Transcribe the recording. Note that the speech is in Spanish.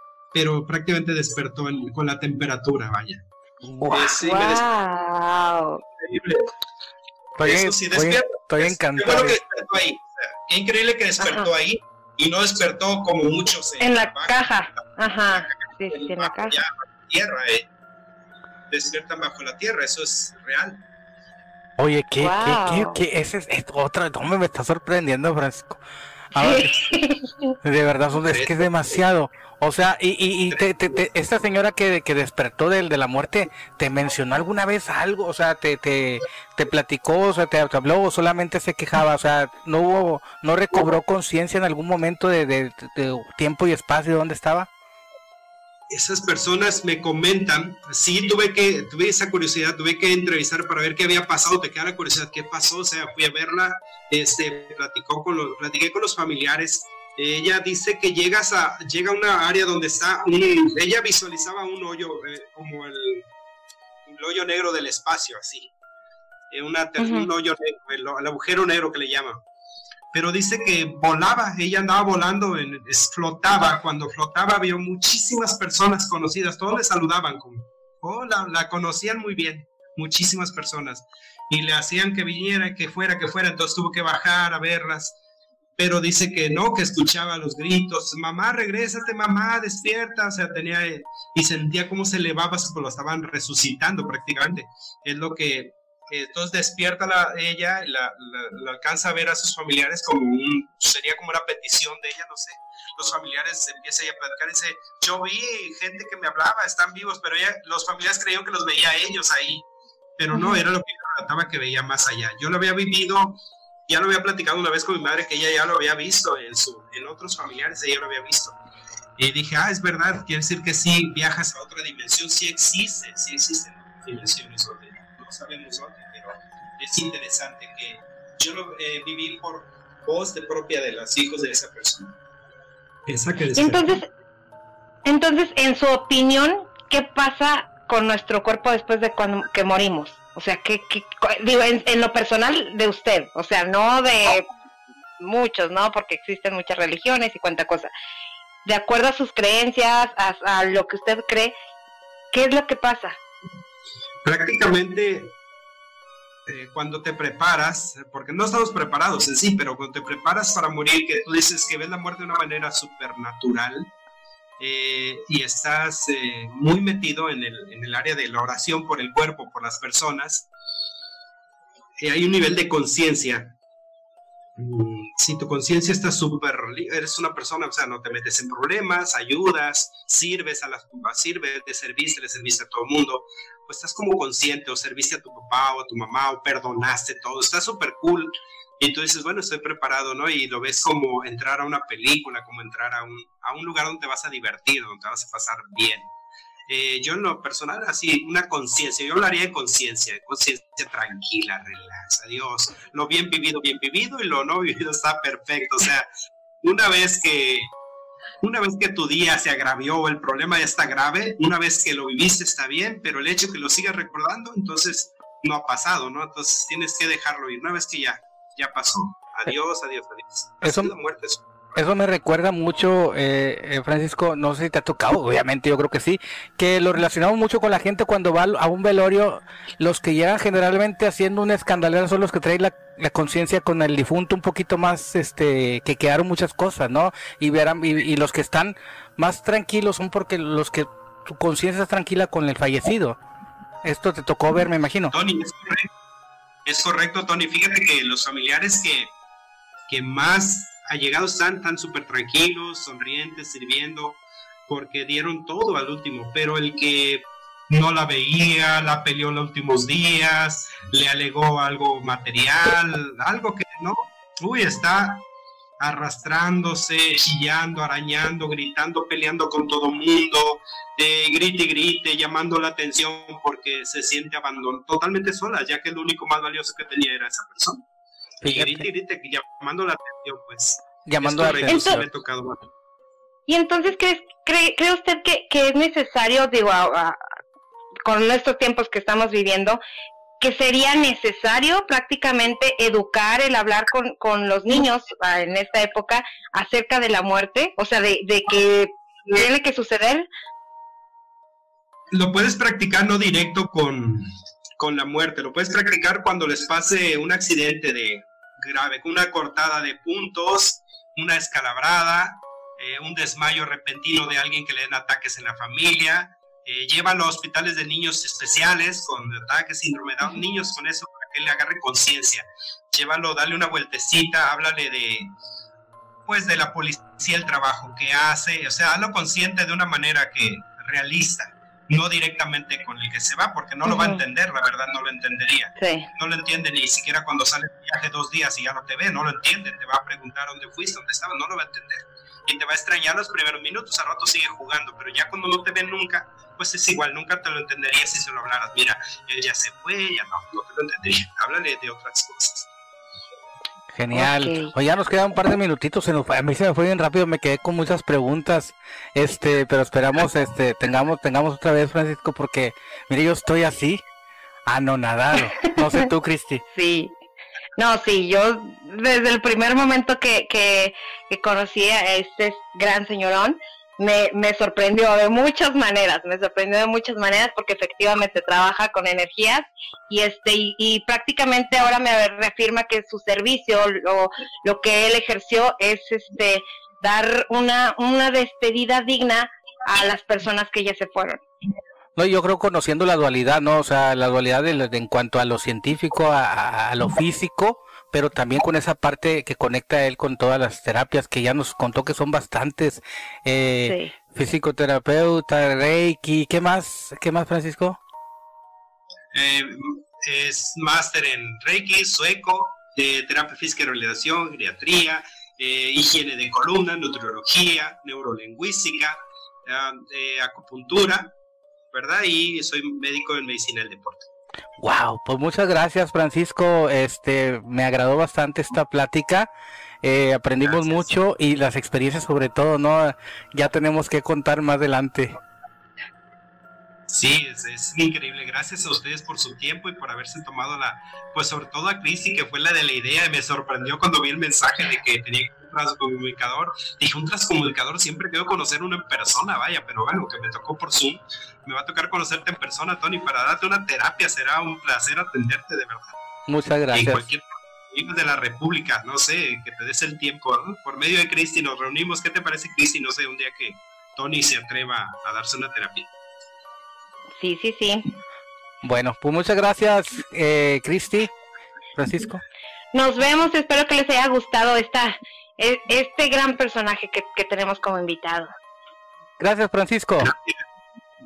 pero prácticamente despertó con la temperatura, vaya. Wow. Eh, sí, wow. Estoy, sí estoy encantado. Que ahí. qué increíble que despertó ahí y no despertó como muchos en, la, caja. Ajá. Sí, sí, en la caja. Ya, tierra, eh. Despiertan bajo la tierra, eso es real. Oye, ¿qué, qué, qué, qué? Ese es, otra, no me está sorprendiendo, Francisco. de verdad, es que es demasiado. O sea, y, y, esta señora que, que despertó de, de, la muerte, ¿te mencionó alguna vez algo? O sea, ¿te, te, te platicó, o sea, te, habló o solamente se quejaba? O sea, ¿no hubo, no recobró conciencia en algún momento de, de, tiempo y espacio de dónde estaba? Esas personas me comentan, sí, tuve que, tuve esa curiosidad, tuve que entrevistar para ver qué había pasado, te queda la curiosidad, qué pasó, o sea, fui a verla, este, platicó con los, platiqué con los familiares, ella dice que llegas a, llega a una área donde está ella visualizaba un hoyo, eh, como el, hoyo negro del espacio, así. Eh, una, Un hoyo negro, el, agujero negro que le llaman. Pero dice que volaba, ella andaba volando, flotaba. Cuando flotaba vio muchísimas personas conocidas, todos le saludaban como, oh, la conocían muy bien, muchísimas personas. Y le hacían que viniera, que fuera, que fuera, entonces tuvo que bajar a verlas pero dice que no, que escuchaba los gritos, mamá, regrésate, mamá, despierta, o sea, tenía, y sentía cómo se elevaba, pues lo estaban resucitando prácticamente, es lo que, entonces despierta la, ella, la, la, alcanza a ver a sus familiares como un, sería como una petición de ella, no sé, los familiares empiezan a platicar y dice, yo vi gente que me hablaba, están vivos, pero ella, los familiares creían que los veía ellos ahí, pero no, era lo que trataba que veía más allá. Yo lo había vivido ya lo había platicado una vez con mi madre que ella ya lo había visto en, su, en otros familiares, ella lo había visto. Y dije, ah, es verdad, quiere decir que sí viajas a otra dimensión, sí existe, sí existen dimensiones donde no sabemos dónde, pero es interesante que yo lo eh, viví por voz de propia de los hijos de esa persona. Esa que entonces, entonces, en su opinión, ¿qué pasa con nuestro cuerpo después de cuando, que morimos? O sea, que, digo, en, lo personal de usted, o sea, no de muchos, ¿no? Porque existen muchas religiones y cuánta cosa. De acuerdo a sus creencias, a, lo que usted cree, ¿qué es lo que pasa? Prácticamente eh, cuando te preparas, porque no estamos preparados en sí, pero cuando te preparas para morir, que tú dices que ves la muerte de una manera supernatural, eh, y estás eh, muy metido en el, en el, área de la oración por el cuerpo, por las personas, eh, hay un nivel de conciencia. Mm, si tu conciencia está súper, eres una persona, o sea, no te metes en problemas, ayudas, sirves a las sirves de servicio, le serviste a todo el mundo, estás como consciente o serviste a tu papá o a tu mamá o perdonaste todo, está súper cool y tú bueno, estoy preparado, ¿no? Y lo ves como entrar a una película, como entrar a un, a un lugar donde te vas a divertir, donde te vas a pasar bien. Eh, yo en lo personal, así, una conciencia, yo hablaría de conciencia, conciencia tranquila, relax, adiós. Lo bien vivido, bien vivido, y lo no vivido está perfecto. O sea, una vez que Una vez que tu día se agravió o el problema ya está grave, una vez que lo viviste está bien, pero el hecho que lo sigas recordando, entonces no ha pasado, ¿no? Entonces tienes que dejarlo ir. Una vez que ya, ya pasó. Adiós, adiós, adiós. Eso, la muerte eso me recuerda mucho, eh, eh, Francisco, no sé si te ha tocado, obviamente yo creo que sí, que lo relacionamos mucho con la gente cuando va a un velorio, los que llegan generalmente haciendo una escandalera son los que traen la, conciencia con el difunto un poquito más, este, que quedaron muchas cosas, ¿no? Y verán, y, los que están más tranquilos son porque los que tu conciencia está tranquila con el fallecido. Esto te tocó ver, me imagino. Tony, es correcto, es correcto Tony. Fíjate que los familiares que, que más allegados están tan súper tranquilos, sonrientes, sirviendo, porque dieron todo al último, pero el que no la veía, la peleó los últimos días, le alegó algo material, algo que no, uy, está arrastrándose, chillando, arañando, gritando, peleando con todo mundo, eh, grite y grite, llamando la atención porque se siente abandonado, totalmente sola, ya que el único más valioso que tenía era esa persona. Y grite y grite, llamando la atención, pues. Llamando la atención. y entonces, ¿cree, cree, usted que, que, es necesario, digo, con estos tiempos que estamos viviendo, que sería necesario prácticamente educar el hablar con, con los niños ah, en esta época acerca de la muerte? O sea, de, de que tiene que suceder. Lo puedes practicar no directo con, con la muerte, lo puedes practicar cuando les pase un accidente de, grave, con una cortada de puntos, una escalabrada, eh, un desmayo repentino de alguien que le den ataques en la familia. Eh, llévalo a hospitales de niños especiales con ataques, síndrome de niños con eso para que le agarre conciencia. Llévalo, dale una vueltecita, háblale de, pues, de la policía, el trabajo que hace, o sea, hazlo consciente de una manera que realista no directamente con el que se va, porque no lo va a entender, la verdad no lo entendería. No lo entiende ni siquiera cuando sale de viaje dos días y ya no te ve, no lo entiende, te va a preguntar dónde fuiste, dónde estabas, no lo va a entender. Y te va a extrañar los primeros minutos, a rato sigue jugando, pero ya cuando no te ve nunca, pues es igual, nunca te lo entendería si se lo hablaras. Mira, él ya se fue, ya no, no te lo entendería. Háblale de otras cosas. Genial. Hoy ya nos queda un par de minutitos. Se a mí se me fue bien rápido. Me quedé con muchas preguntas. Este, pero esperamos, este, tengamos, tengamos otra vez, Francisco, porque mire, yo estoy así, anonadado. No sé tú, Cristi. Sí. No, sí, yo desde el primer momento que, que, que conocí a este gran señorón, me, me sorprendió de muchas maneras, me sorprendió de muchas maneras porque efectivamente trabaja con energías y este y, prácticamente ahora me reafirma que su servicio, lo, lo que él ejerció es este dar una, una despedida digna a las personas que ya se fueron. No, yo creo conociendo la dualidad, ¿no? O sea, la dualidad de, en cuanto a lo científico, a, lo físico, pero también con esa parte que conecta él con todas las terapias que ya nos contó que son bastantes. Eh, Fisicoterapeuta, Reiki, ¿qué más? ¿Qué más, Francisco? Eh, es máster en Reiki, sueco, de terapia física y rehabilitación, geriatría, eh, higiene de columna, nutriología, neurolingüística, eh, acupuntura, ¿verdad? Y soy médico en medicina del deporte. Wow, pues muchas gracias Francisco, este me agradó bastante esta plática, eh, aprendimos mucho y las experiencias sobre todo, ¿no? Ya tenemos que contar más adelante. Sí, es, increíble. Gracias a ustedes por su tiempo y por haberse tomado la, pues sobre todo a Cristi, que fue la de la idea, y me sorprendió cuando vi el mensaje de que tenía transcomunicador. Dije, un transcomunicador siempre quiero conocer uno en persona, vaya, pero bueno, que me tocó por Zoom. Me va a tocar conocerte en persona, Tony, para darte una terapia. Será un placer atenderte, de verdad. Muchas gracias. En cualquier de la República, no sé, que te des el tiempo, Por medio de Cristi nos reunimos. ¿Qué te parece, Cristi? No sé, un día que Tony se atreva a darse una terapia. Sí, sí, sí. Bueno, pues muchas gracias, eh, Cristi, Francisco. Nos vemos, espero que les haya gustado esta, este gran personaje que, que tenemos como invitado. Gracias, Francisco.